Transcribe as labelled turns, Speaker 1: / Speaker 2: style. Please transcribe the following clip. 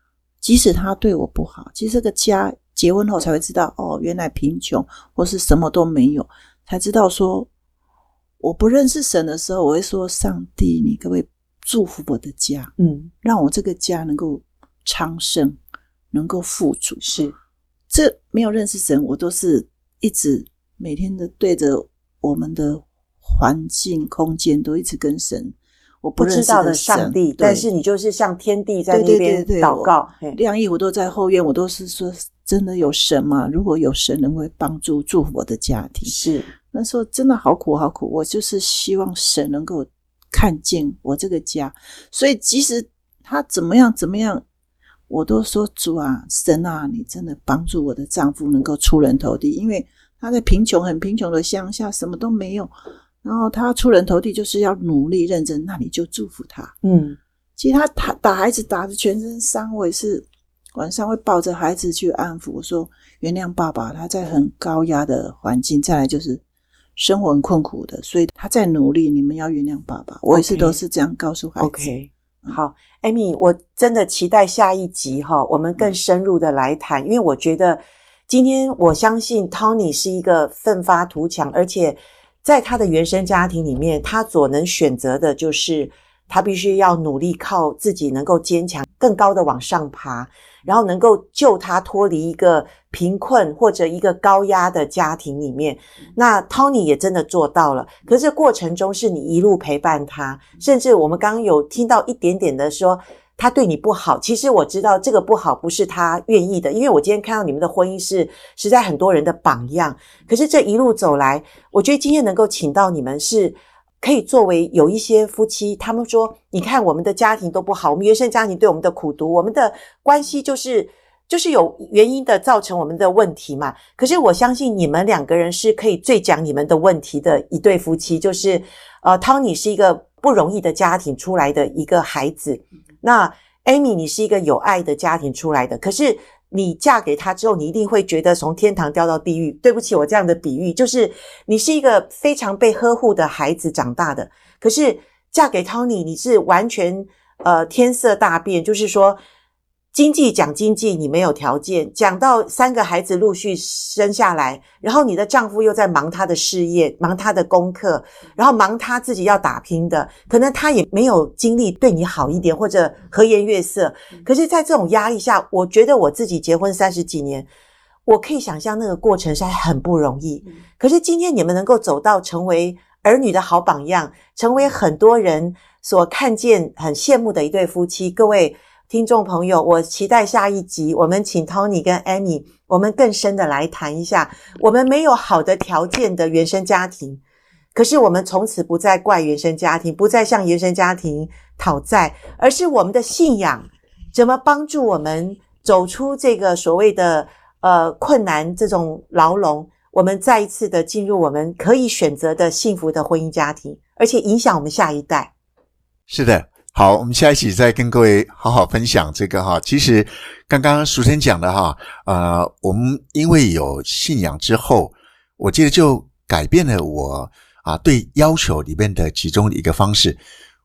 Speaker 1: 即使他对我不好，其实这个家结婚后才会知道，哦，原来贫穷或是什么都没有，才知道说，我不认识神的时候，我会说，上帝，你可不可以祝福我的家，
Speaker 2: 嗯，
Speaker 1: 让我这个家能够昌盛。能够富足，
Speaker 2: 是
Speaker 1: 这没有认识神，我都是一直每天的对着我们的环境空间都一直跟神，我不
Speaker 2: 知道的上帝，但是你就是向天地在那边祷告，
Speaker 1: 晾衣服都在后院，我都是说真的有神吗？如果有神，能会帮助祝福我的家庭。
Speaker 2: 是
Speaker 1: 那时候真的好苦好苦，我就是希望神能够看见我这个家，所以即使他怎么样怎么样。我都说主啊，神啊，你真的帮助我的丈夫能够出人头地，因为他在贫穷、很贫穷的乡下，什么都没有。然后他出人头地，就是要努力认真。那你就祝福他。
Speaker 2: 嗯，
Speaker 1: 其实他打打孩子打得全身伤，我也是晚上会抱着孩子去安抚，我说原谅爸爸，他在很高压的环境，再来就是生活很困苦的，所以他在努力。你们要原谅爸爸。我也是都是这样告诉孩子。
Speaker 2: Okay. 好，Amy，我真的期待下一集哈，我们更深入的来谈，因为我觉得今天我相信 Tony 是一个奋发图强，而且在他的原生家庭里面，他所能选择的就是他必须要努力靠自己能够坚强，更高的往上爬。然后能够救他脱离一个贫困或者一个高压的家庭里面，那 Tony 也真的做到了。可是过程中是你一路陪伴他，甚至我们刚刚有听到一点点的说他对你不好。其实我知道这个不好不是他愿意的，因为我今天看到你们的婚姻是实在很多人的榜样。可是这一路走来，我觉得今天能够请到你们是。可以作为有一些夫妻，他们说：“你看，我们的家庭都不好，我们原生家庭对我们的苦毒，我们的关系就是就是有原因的造成我们的问题嘛。”可是我相信你们两个人是可以最讲你们的问题的一对夫妻，就是呃，Tony 是一个不容易的家庭出来的一个孩子，那 Amy 你是一个有爱的家庭出来的，可是。你嫁给他之后，你一定会觉得从天堂掉到地狱。对不起，我这样的比喻，就是你是一个非常被呵护的孩子长大的。可是嫁给 Tony，你是完全呃天色大变，就是说。经济讲经济，你没有条件。讲到三个孩子陆续生下来，然后你的丈夫又在忙他的事业，忙他的功课，然后忙他自己要打拼的，可能他也没有精力对你好一点，或者和颜悦色。可是，在这种压力下，我觉得我自己结婚三十几年，我可以想象那个过程是很不容易。可是今天你们能够走到成为儿女的好榜样，成为很多人所看见、很羡慕的一对夫妻，各位。听众朋友，我期待下一集，我们请 Tony 跟 Amy，我们更深的来谈一下，我们没有好的条件的原生家庭，可是我们从此不再怪原生家庭，不再向原生家庭讨债，而是我们的信仰怎么帮助我们走出这个所谓的呃困难这种牢笼，我们再一次的进入我们可以选择的幸福的婚姻家庭，而且影响我们下一代。
Speaker 3: 是的，好，我们下一期再跟各位好好分享这个哈。其实刚刚淑珍讲的哈，呃，我们因为有信仰之后，我记得就改变了我。啊，对要求里面的其中的一个方式，